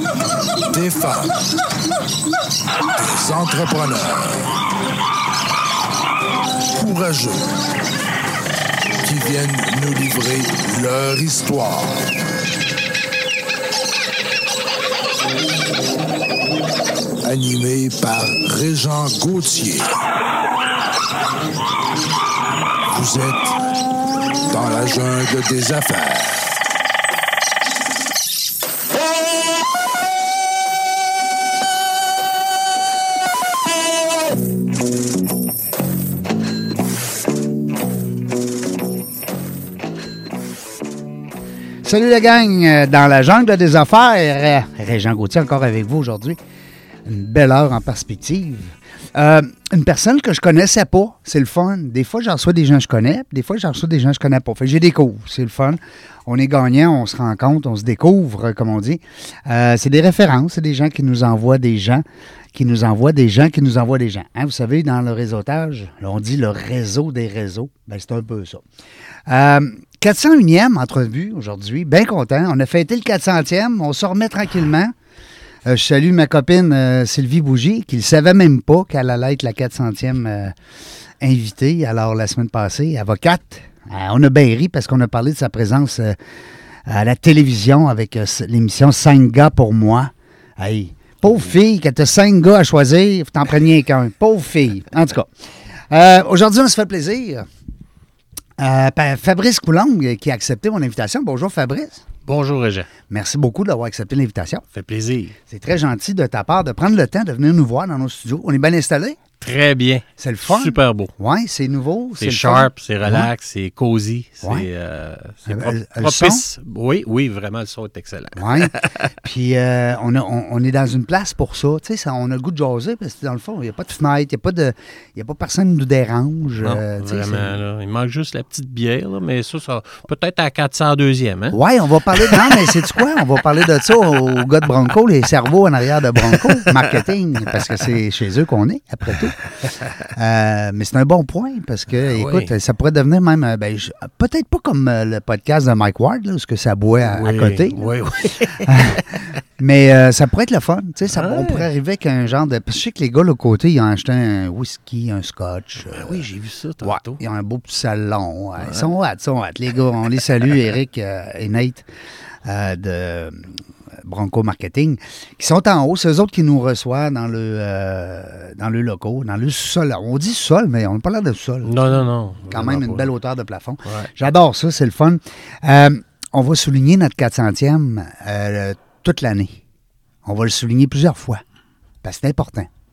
des femmes, des entrepreneurs courageux qui viennent nous livrer leur histoire. Animé par Régent Gauthier. Vous êtes dans la jungle des affaires. Salut la gang euh, dans la jungle des affaires. Euh, Régent Gauthier encore avec vous aujourd'hui. Une belle heure en perspective. Euh, une personne que je connaissais pas, c'est le fun. Des fois, j'en reçois des gens que je connais, puis des fois, j'en reçois des gens que je connais pas. Fait que j'ai des cours, c'est le fun. On est gagnant, on se rencontre, on se découvre, euh, comme on dit. Euh, c'est des références, c'est des gens qui nous envoient des gens, qui nous envoient des gens, qui nous envoient des gens. Hein, vous savez, dans le réseautage, là, on dit le réseau des réseaux. Ben, c'est un peu ça. Euh, 401e entrevue aujourd'hui, bien content. On a fêté le 400e, on se remet tranquillement. Euh, je salue ma copine euh, Sylvie Bougie, qui ne savait même pas qu'elle allait être la 400e euh, invitée. Alors, la semaine passée, avocate, Euh, on a bien ri parce qu'on a parlé de sa présence euh, à la télévision avec euh, s- l'émission 5 gars pour moi. Hey, pauvre fille, quand t'as 5 gars à choisir, faut t'en preniez qu'un. Pauvre fille. En tout cas, Euh, aujourd'hui, on se fait plaisir. Euh, pa- Fabrice Coulombe euh, qui a accepté mon invitation. Bonjour Fabrice. Bonjour Régent, Merci beaucoup d'avoir accepté l'invitation. fait plaisir. C'est très gentil de ta part de prendre le temps de venir nous voir dans nos studios. On est bien installés. Très bien. C'est le fun. Super beau. Oui, c'est nouveau. C'est le fun. sharp, c'est relax, c'est cosy, c'est Ouais. euh, c'est Euh, pro- euh, le propice. Oui, oui, vraiment, le son est excellent. Ouais. Puis euh, on, a- on- on est dans une place pour ça. Tu sais, ça, on a le goût de jaser parce que dans le fond, il n'y a pas de fenêtre, il n'y a, pas de- il y a pas personne qui nous dérange. Non, euh, tu sais, vraiment, c'est- là. Il manque juste la petite bière, là, mais ça, ça peut-être à 402e. Hein? Ouais, on va parler de. Non, mais c'est quoi? On va parler de ça aux gars de Bronco, les cerveaux en arrière de Bronco, marketing, parce que c'est chez eux qu'on est, après tout. Euh, mais c'est un bon point, parce que, Ah oui. écoute, ça pourrait devenir même. euh, ben, je- Peut-être pas comme euh, le podcast de Mike Ward, là, où ce que ça boit à, à Oui, côté. là. Oui, oui. Mais euh, ça pourrait être le fun. tu sais, Ça, On Ouais. pourrait arriver avec un genre de. parce que Je sais que les gars, là, côté, ils ont acheté un whisky, un scotch. euh, oui, j'ai vu ça Ouais, tantôt. ils ont un beau petit salon. ouais. Ils sont hâte, ils sont hâte. Les gars, on les salue, Eric euh, et Nate euh, de euh, Bronco Marketing, qui sont en haut. C'est eux autres qui nous reçoivent dans le, euh, dans le locaux, dans le sol. On dit sol, mais on n'a pas l'air de sol. Non, non, non. Quand vraiment même une pas. belle hauteur de plafond. Ouais. J'adore ça, c'est le fun. Euh, on va souligner notre 400e euh, toute l'année. On va le souligner plusieurs fois, parce que c'est important.